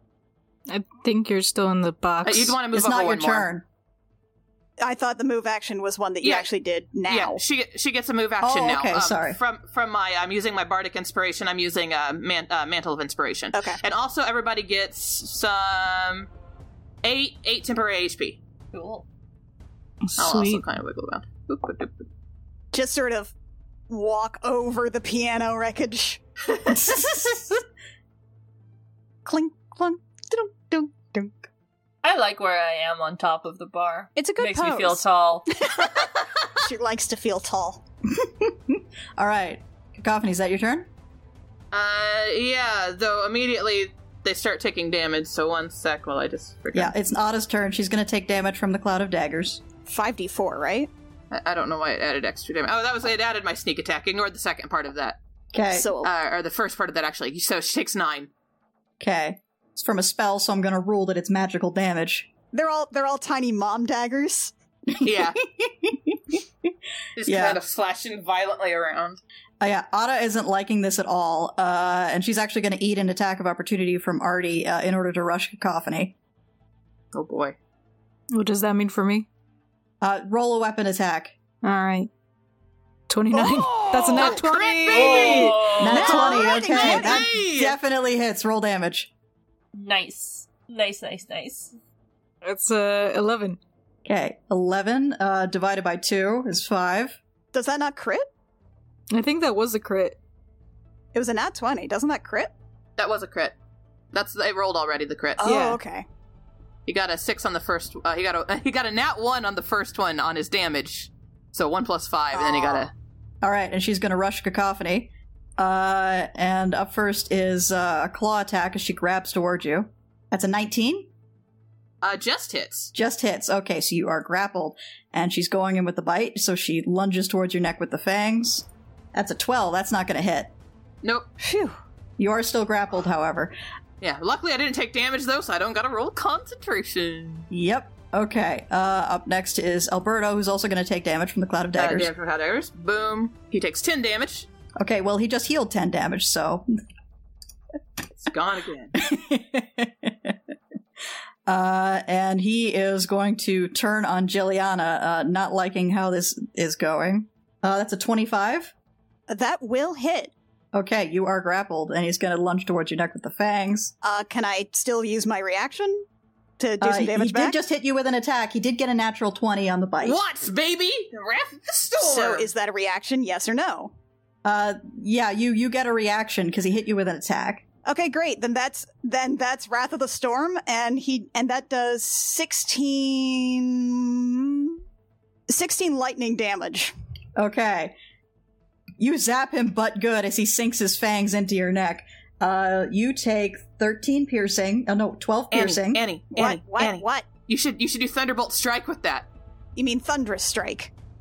I think you're still in the Uh, box. you'd want to move it's over not your one more. turn. I thought the move action was one that you Yeah. actually did now. Yeah, she she gets a move action Oh, now. okay, um, sorry. From from my, I'm using my bardic inspiration. I'm using uh, man, uh, mantle of inspiration, Okay. and also everybody gets some eight eight temporary HP. cool. I'll also Sweet. kind of wiggle around. Boop, boop, boop, boop. Just sort of walk over the piano wreckage. Clink clunk. Dunk dunk dunk. I like where I am on top of the bar. It's a good Makes pose. me feel tall. she likes to feel tall. All right. Cacophony, is that your turn? Uh, yeah. Though immediately they start taking damage. So one sec while I just forget. Yeah, it's Nada's turn. She's going to take damage from the cloud of daggers. Five D four, right? I, I don't know why it added extra damage. Oh, that was it added my sneak attack. Ignored the second part of that, Okay. So uh, or the first part of that actually. So she takes nine. Okay. It's from a spell, so I'm going to rule that it's magical damage. they're all they're all tiny mom daggers. Yeah. Just Yeah. kind of slashing violently around. Uh, yeah, Ada isn't liking this at all, uh, and she's actually going to eat an attack of opportunity from Artie uh, in order to rush Cacophony. Oh boy. What does that mean for me? Uh, roll a weapon attack. All right, twenty-nine. That's a nat Oh, crit, twenty. baby! Oh. Nat 20, Alrighty, okay. man. That Hey! definitely hits. Roll damage. Nice. Nice, nice, nice. That's uh eleven. Okay, 11 uh, divided by 2 is 5. Does that not crit? I think that was a crit. It was a nat twenty. Doesn't that crit? That was a crit. That's they rolled already the crit. Oh, Yeah. okay. He got a six on the first. Uh, he got a he got a nat one on the first one on his damage. So one plus five, and then he got a. All right, and she's going to rush Cacophony. Uh, and up first is uh, a claw attack as she grabs towards you. That's a 19. Uh, just hits. Just hits. Okay, so you are grappled, and she's going in with the bite, so she lunges towards your neck with the fangs. That's a 12. That's not going to hit. Nope. Phew. You are still grappled, however. Yeah. Luckily, I didn't take damage though, so I don't got to roll concentration. Yep. Okay. Uh, up next is Alberto, who's also going to take damage from the cloud of Uh, daggers. damage from hot daggers. Boom. He takes ten damage. Okay. Well, he just healed ten damage, so It's gone again. uh, and he is going to turn on Jilliana, uh, not liking how this is going. Uh, that's a 25. That will hit. Okay, you are grappled, and he's going to lunge towards your neck with the fangs. Uh, can I still use my reaction to do Uh, some he damage back? did just hit you with an attack. He did get a natural 20 on the bite. what, baby? The wrath of the storm. so is that a reaction? Yes or no? Uh, yeah, you, you get a reaction because he hit you with an attack. Okay, great. Then that's then that's Wrath of the Storm, and he and that does 16, 16 lightning damage. Okay. You zap him but good as he sinks his fangs into your neck. Uh, you take 13 piercing. Oh, no, 12 Annie, piercing. Annie, What? Annie, what? Annie. What? You should you should do thunderbolt strike with that. You mean Thunderous Strike?